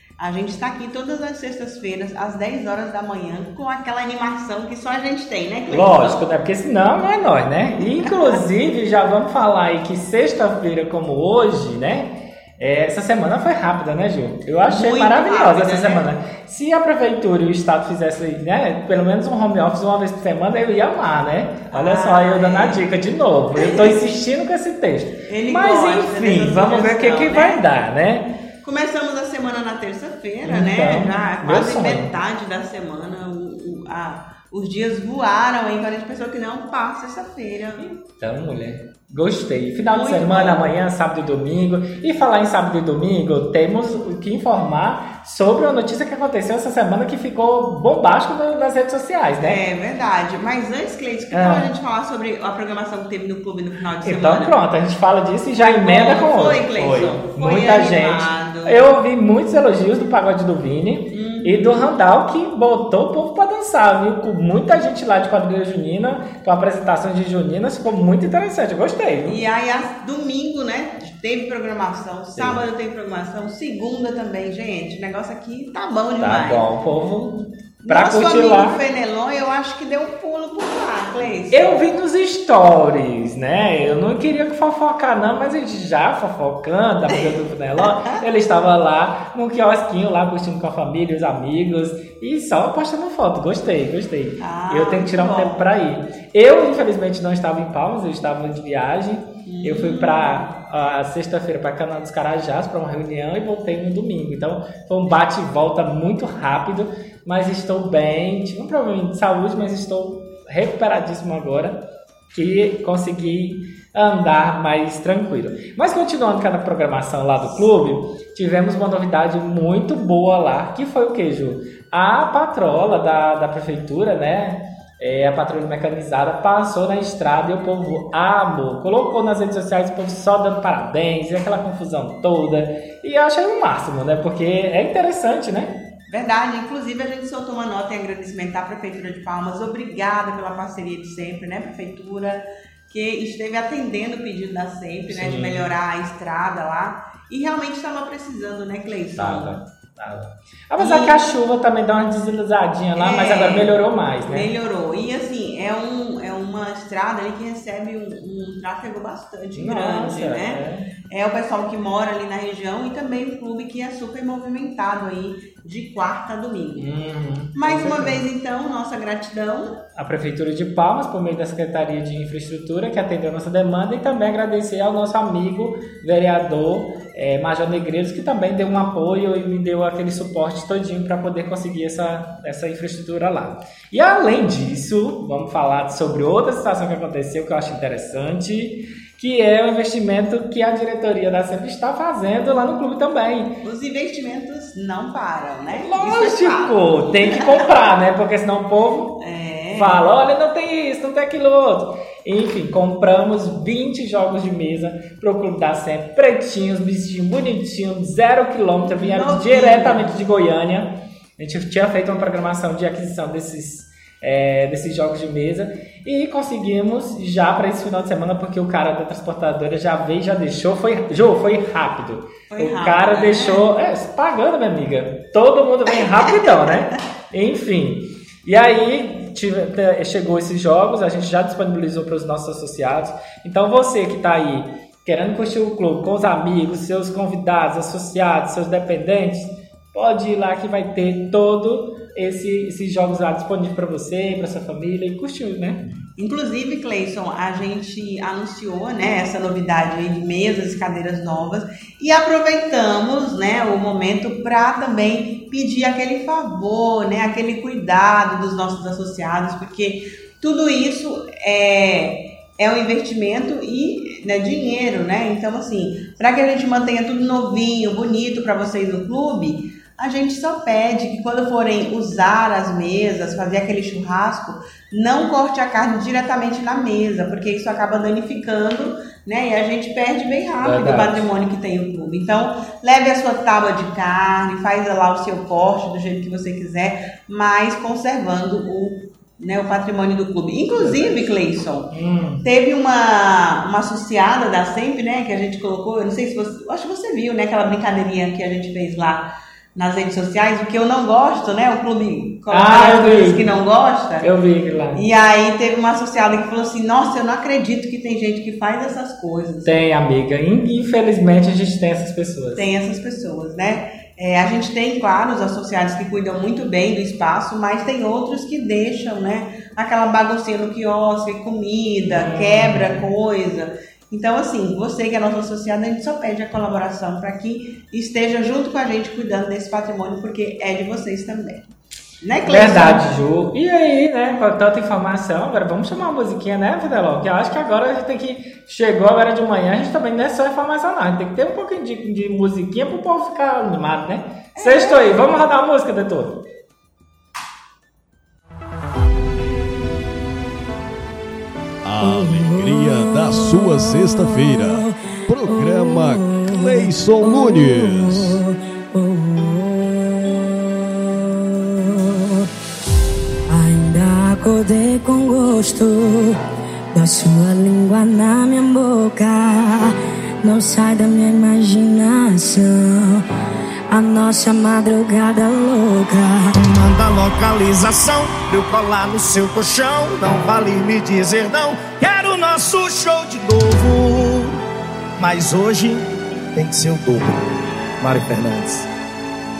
A gente está aqui todas as sextas-feiras, às 10 horas da manhã, com aquela animação que só a gente tem, né, Cleiton? Lógico, né? Porque senão não é nós, né? Inclusive, já vamos falar aí que sexta-feira, como hoje, né? É, essa semana foi rápida, né, Gil? Eu achei Muito maravilhosa rápida, essa né? semana. Se a prefeitura e o Estado fizessem, né, pelo menos um home office uma vez por semana, eu ia amar, né? Olha ah, só, eu dando a dica de novo. Eu estou insistindo com esse texto. Ele Mas, enfim, vamos ver o que, que né? vai dar, né? Começamos a semana na terça-feira, né? então, né? Já quase metade da semana. O, o, a, os dias voaram aí, quando a gente pensou que não passa essa feira. Então, mulher. Gostei. Final Muito de semana, bom. amanhã, sábado e domingo. E falar em sábado e domingo, temos que informar sobre a notícia que aconteceu essa semana que ficou bombástico nas redes sociais, né? É verdade. Mas antes, Cleiton, que tal ah. a gente falar sobre a programação que teve no clube no final de então, semana? Então pronto, a gente fala disso e já emenda com outro. Foi, Cleiton. Foi. Muita animado. gente. Eu ouvi muitos elogios do pagode do Vini. Hum e do Randall que botou o povo para dançar, viu? Com muita gente lá de quadrilha junina, com apresentação de juninas, ficou muito interessante, eu gostei. Viu? E aí, domingo, né? Teve programação, sábado tem programação, segunda também, gente. O negócio aqui tá bom tá demais. Tá bom, povo Pra Nosso curtir amigo lá. Fenelon, eu acho que deu um pulo por lá. Eu vi nos stories, né? Eu não queria fofocar, não, mas a gente já fofocando, a amiga do Fenelon, ele estava lá no quiosquinho, lá curtindo com a família, os amigos, e só postando foto. Gostei, gostei. Ah, eu tenho que tirar um bom. tempo pra ir. Eu, infelizmente, não estava em Palmas, eu estava de viagem. Hum. Eu fui pra a sexta-feira para Canal dos Carajás para uma reunião e voltei no domingo. Então foi um bate e volta muito rápido mas estou bem. Tive um problema de saúde, mas estou recuperadíssimo agora que consegui andar mais tranquilo. Mas continuando com a programação lá do clube, tivemos uma novidade muito boa lá, que foi o que, Ju? A patrola da, da prefeitura, né? É, a patrulha mecanizada passou na estrada e o povo amou. Colocou nas redes sociais o povo só dando parabéns e aquela confusão toda. E eu achei o máximo, né? Porque é interessante, né? Verdade, inclusive a gente soltou uma nota em agradecimento à Prefeitura de Palmas. Obrigada pela parceria de sempre, né, Prefeitura? Que esteve atendendo o pedido da sempre, né, de melhorar a estrada lá. E realmente estava precisando, né, Cleison? Tava. Apesar e... que a chuva também dá uma deslizadinha lá, é, mas agora melhorou mais, né? Melhorou. E assim, é, um, é uma estrada ali que recebe um, um tráfego bastante Nossa, grande, né? É. é. o pessoal que mora ali na região e também o clube que é super movimentado aí de quarta a domingo. Uhum, Mais uma vez, então, nossa gratidão. A Prefeitura de Palmas, por meio da Secretaria de Infraestrutura, que atendeu a nossa demanda, e também agradecer ao nosso amigo vereador é, Major Negreiros, que também deu um apoio e me deu aquele suporte todinho para poder conseguir essa, essa infraestrutura lá. E além disso, vamos falar sobre outra situação que aconteceu que eu acho interessante, que é o investimento que a diretoria da SEMP está fazendo lá no clube também. Os investimentos não param, né? Lógico, tem que comprar, né? Porque senão o povo é. fala, olha, não tem isso, não tem aquilo outro. Enfim, compramos 20 jogos de mesa pro Clube da Sempre, pretinhos, bichinhos bonitinhos, zero quilômetro, vieram diretamente de Goiânia. A gente tinha feito uma programação de aquisição desses, é, desses jogos de mesa e conseguimos já para esse final de semana, porque o cara da transportadora já veio, já deixou, foi, Jô, foi rápido. Foi o rápido, cara né? deixou, é, pagando, minha amiga. Todo mundo vem rapidão, né? Enfim. E aí tive, chegou esses jogos, a gente já disponibilizou para os nossos associados. Então você que está aí querendo curtir o clube com os amigos, seus convidados, associados, seus dependentes, pode ir lá que vai ter todo esse, esses jogos lá disponíveis para você, para sua família e curtir, né? Inclusive, Cleison, a gente anunciou né, essa novidade de mesas e cadeiras novas e aproveitamos né, o momento para também pedir aquele favor, né, aquele cuidado dos nossos associados, porque tudo isso é, é um investimento e né, dinheiro, né? Então, assim, para que a gente mantenha tudo novinho, bonito para vocês no clube, a gente só pede que quando forem usar as mesas, fazer aquele churrasco, não corte a carne diretamente na mesa, porque isso acaba danificando, né? E a gente perde bem rápido Verdade. o patrimônio que tem o clube. Então, leve a sua tábua de carne, faz lá o seu corte do jeito que você quiser, mas conservando o né, o patrimônio do clube. Inclusive, Cleison, hum. teve uma, uma associada da SEMP, né, que a gente colocou, eu não sei se você, acho que você viu, né, aquela brincadeirinha que a gente fez lá nas redes sociais, o que eu não gosto, né? O clube ah, coisas que não gosta. Eu vi lá. E aí teve uma associada que falou assim, nossa, eu não acredito que tem gente que faz essas coisas. Tem, amiga. Infelizmente a gente tem essas pessoas. Tem essas pessoas, né? É, a gente tem, claro, os associados que cuidam muito bem do espaço, mas tem outros que deixam, né? Aquela baguncinha no quiosque, comida, quebra coisa. Então, assim, você que é nosso associado, a gente só pede a colaboração para que esteja junto com a gente cuidando desse patrimônio, porque é de vocês também. Né, Cleiton? Verdade, Ju. E aí, né, com tanta informação, agora vamos chamar uma musiquinha, né, Fidelão? Que eu acho que agora a gente tem que. Chegou agora de manhã, a gente também não é só informação, não. A gente tem que ter um pouquinho de, de musiquinha pro povo ficar animado, né? É. Sexto aí, vamos rodar a música, doutor. A alegria da sua sexta-feira. Programa Cleison Nunes. Ainda acordei com gosto da sua língua na minha boca. Não sai da minha imaginação a nossa madrugada louca. Manda a localização, eu colar no seu colchão. Não vale me dizer não, o nosso show de novo. Mas hoje tem que ser o dobro. Mário Fernandes.